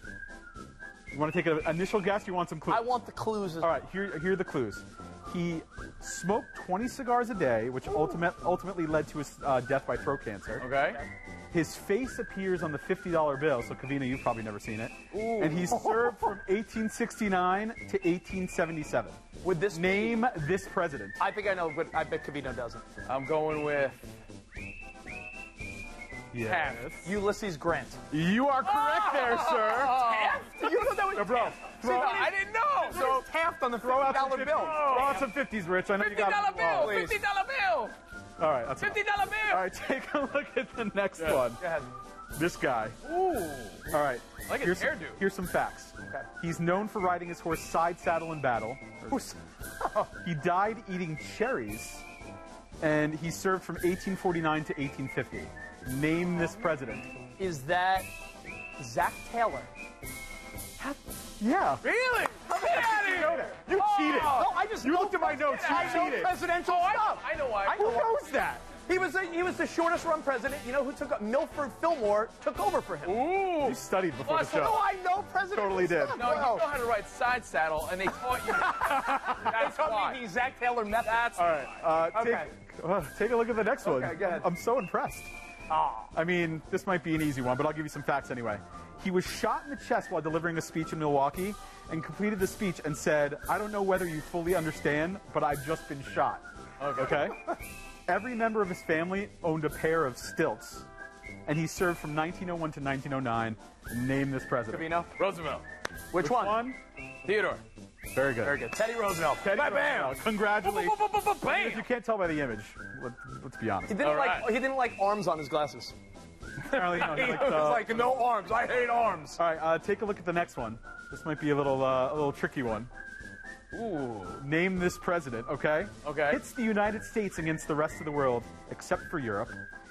You want to take an initial guess? You want some clues? I want the clues. All right. Here, here are the clues. He smoked 20 cigars a day, which ultimate, ultimately led to his uh, death by throat cancer. Okay. His face appears on the $50 bill, so Covino, you've probably never seen it. And he served from 1869 to 1877. Would this be- Name this president. I think I know, but I bet Covino doesn't. I'm going with Yes. Ulysses Grant. You are correct there, sir. Taft? You know that was Uh, bro, See, throw, I didn't know. so Taft on the throw out some dollar bill. Throw out some 50s, Rich. I know you Fifty got dollar bill. Fifty dollar bill. All right, that's Fifty dollar bill. All right, take a look at the next one. Go ahead. This guy. Ooh. All right. like his here's some. Here's some facts. Okay. He's known for riding his horse side saddle in battle. he died eating cherries, and he served from 1849 to 1850. Name this president. Is that Zach Taylor? Yeah. Really? Get out You know here. that. You Oh. cheated. No, I just You looked at my notes. You I know cheated. presidential Oh, I, stuff. I know why. I Who know knows that? He was the, he was the shortest run president. You know who took up Millard Fillmore took over for him. Ooh. You studied before Well, the so No. I know president. Totally did. No, you know how to ride side saddle, and they taught you. That's Taught why. me the Zach Taylor method. That's All right. Uh, Okay. take, uh, take a look at the next one. Okay, go ahead. I'm so impressed. Ah. I mean, this might be an easy one, but I'll give you some facts anyway. He was shot in the chest while delivering a speech in Milwaukee and completed the speech and said, I don't know whether you fully understand, but I've just been shot. Okay? Every member of his family owned a pair of stilts, and he served from 1901 to 1909. Name this president. Covino. Roosevelt. Which, one? One? Theodore. Very good. Very good. Teddy Roosevelt. Teddy Bam, bam. Congratulations. Bam. If you can't tell by the image, let, let's be honest. He didn't All like right. he didn't like arms on his glasses. Apparently, no, He he's like, was uh, like no arms. I hate arms. All right, uh, take a look at the next one. This might be a little, uh, a little tricky one. Ooh. Name this president, okay? Okay. Hits the United States against the rest of the world, except for Europe.